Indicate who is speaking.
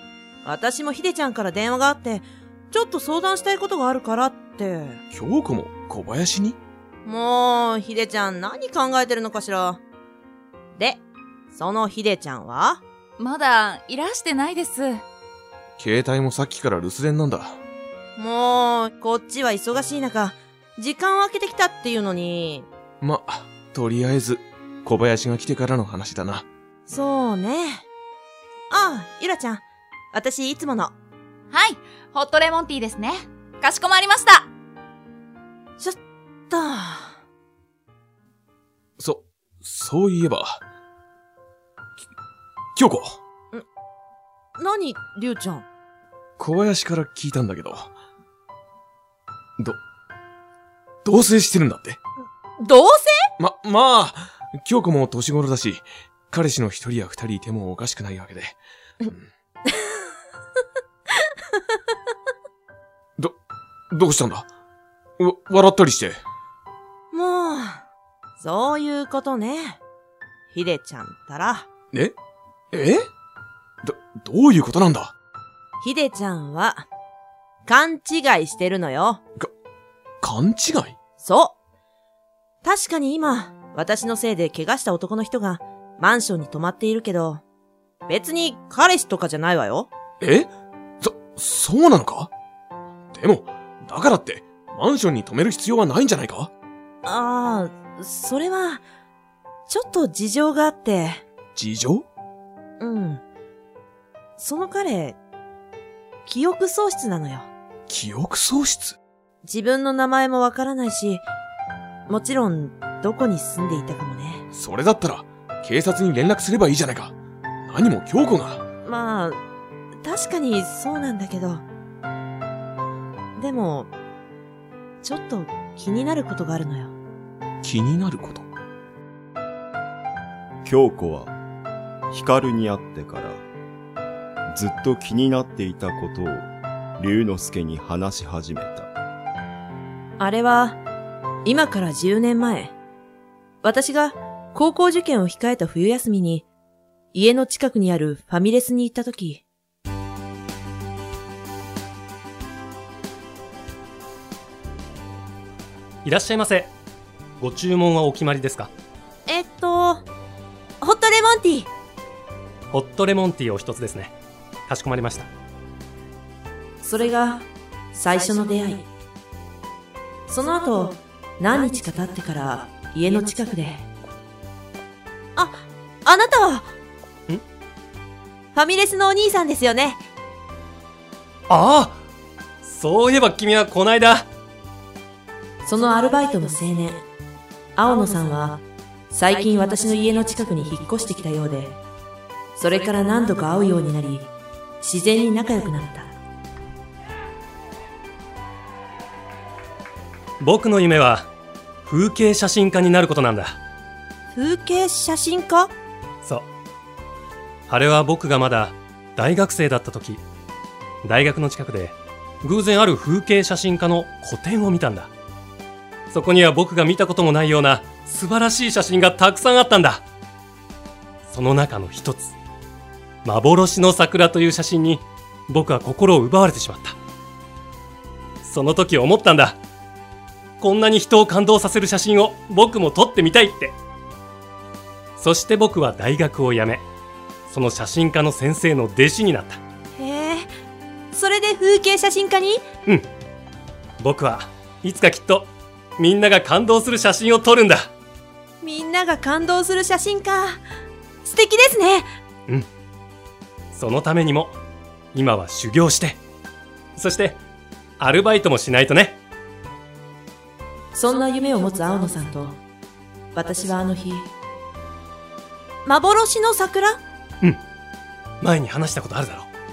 Speaker 1: 私もひでちゃんから電話があって、ちょっと相談したいことがあるからって。
Speaker 2: 京子も小林に？
Speaker 1: もう、ひでちゃん何考えてるのかしら？で、そのひでちゃんは？
Speaker 3: まだいらしてないです。
Speaker 2: 携帯もさっきから留守電なんだ。
Speaker 1: もう、こっちは忙しい中、時間を空けてきたっていうのに。
Speaker 2: ま、とりあえず、小林が来てからの話だな。
Speaker 1: そうね。ああ、ゆらちゃん。私、いつもの。
Speaker 3: はい、ホットレモンティーですね。かしこまりました。
Speaker 1: ちょっと。
Speaker 2: そ、そういえば。き京子
Speaker 1: 何、りゅうちゃん？
Speaker 2: 小林から聞いたんだけど。ど、同棲してるんだって？
Speaker 1: どう
Speaker 2: ま、まあ、京子も年頃だし、彼氏の一人や二人いてもおかしくないわけで。うんど、どうしたんだ？わ、笑ったりして。
Speaker 1: せもう、そういうことね。ひでちゃんったら、
Speaker 2: え？え？ど、どういうことなんだ？
Speaker 1: ひでちゃんは、勘違いしてるのよ。
Speaker 2: 勘違い？
Speaker 1: そう。確かに今、私のせいで怪我した男の人がマンションに泊まっているけど、別に彼氏とかじゃないわよ。
Speaker 2: え？そ、そうなのか？でも、だからって、マンションに泊める必要はないんじゃないか？
Speaker 1: ああ、それは、ちょっと事情があって、
Speaker 2: 事情？
Speaker 1: うん。その彼、記憶喪失なのよ。
Speaker 2: 記憶喪失？
Speaker 1: 自分の名前もわからないし、もちろん、どこに住んでいたかもね。
Speaker 2: それだったら、警察に連絡すればいいじゃないか。何も京子が。
Speaker 1: まあ、確かにそうなんだけど。でも、ちょっと気になることがあるのよ。
Speaker 2: 気になること？
Speaker 4: 京子はヒカルに会ってから、ずっと気になっていたことを、龍之介に話し始めた。
Speaker 1: あれは、今から10年前、私が高校受験を控えた冬休みに、家の近くにあるファミレスに行った時、
Speaker 5: いらっしゃいませ。ご注文はお決まりですか？
Speaker 1: えっと、ホットレモンティー。
Speaker 5: ホットレモンティーを一つですね。かしこまりました。
Speaker 1: それが最初の出会い。その後、何日か経ってから家の近くで。あ、あなたは
Speaker 5: ん？
Speaker 1: ファミレスのお兄さんですよね？
Speaker 5: ああそういえば君はこないだ、
Speaker 1: そのアルバイトの青年、青野さんは、最近私の家の近くに引っ越してきたようで、それから何度か会うようになり、自然に仲良くなった。
Speaker 5: 僕の夢は、風景写真家になることなんだ。
Speaker 1: 風景写真家？
Speaker 5: そう。あれは僕がまだ大学生だった時、大学の近くで偶然ある風景写真家の個展を見たんだ。そこには僕が見たこともないような素晴らしい写真がたくさんあったんだ。その中の一つ、幻の桜という写真に僕は心を奪われてしまった。その時思ったんだ。こんなに人を感動させる写真を僕も撮ってみたいって。そして僕は大学を辞め、その写真家の先生の弟子になった。
Speaker 1: へえ、それで風景写真家に？
Speaker 5: 僕はいつかきっとみんなが感動する写真を撮るんだ。
Speaker 1: みんなが感動する写真か。素敵ですね。
Speaker 5: そのためにも今は修行して、そしてアルバイトもしないとね。
Speaker 1: そんな夢を持つ青野さんと、私はあの日、幻の桜？
Speaker 5: 前に話したことあるだろう。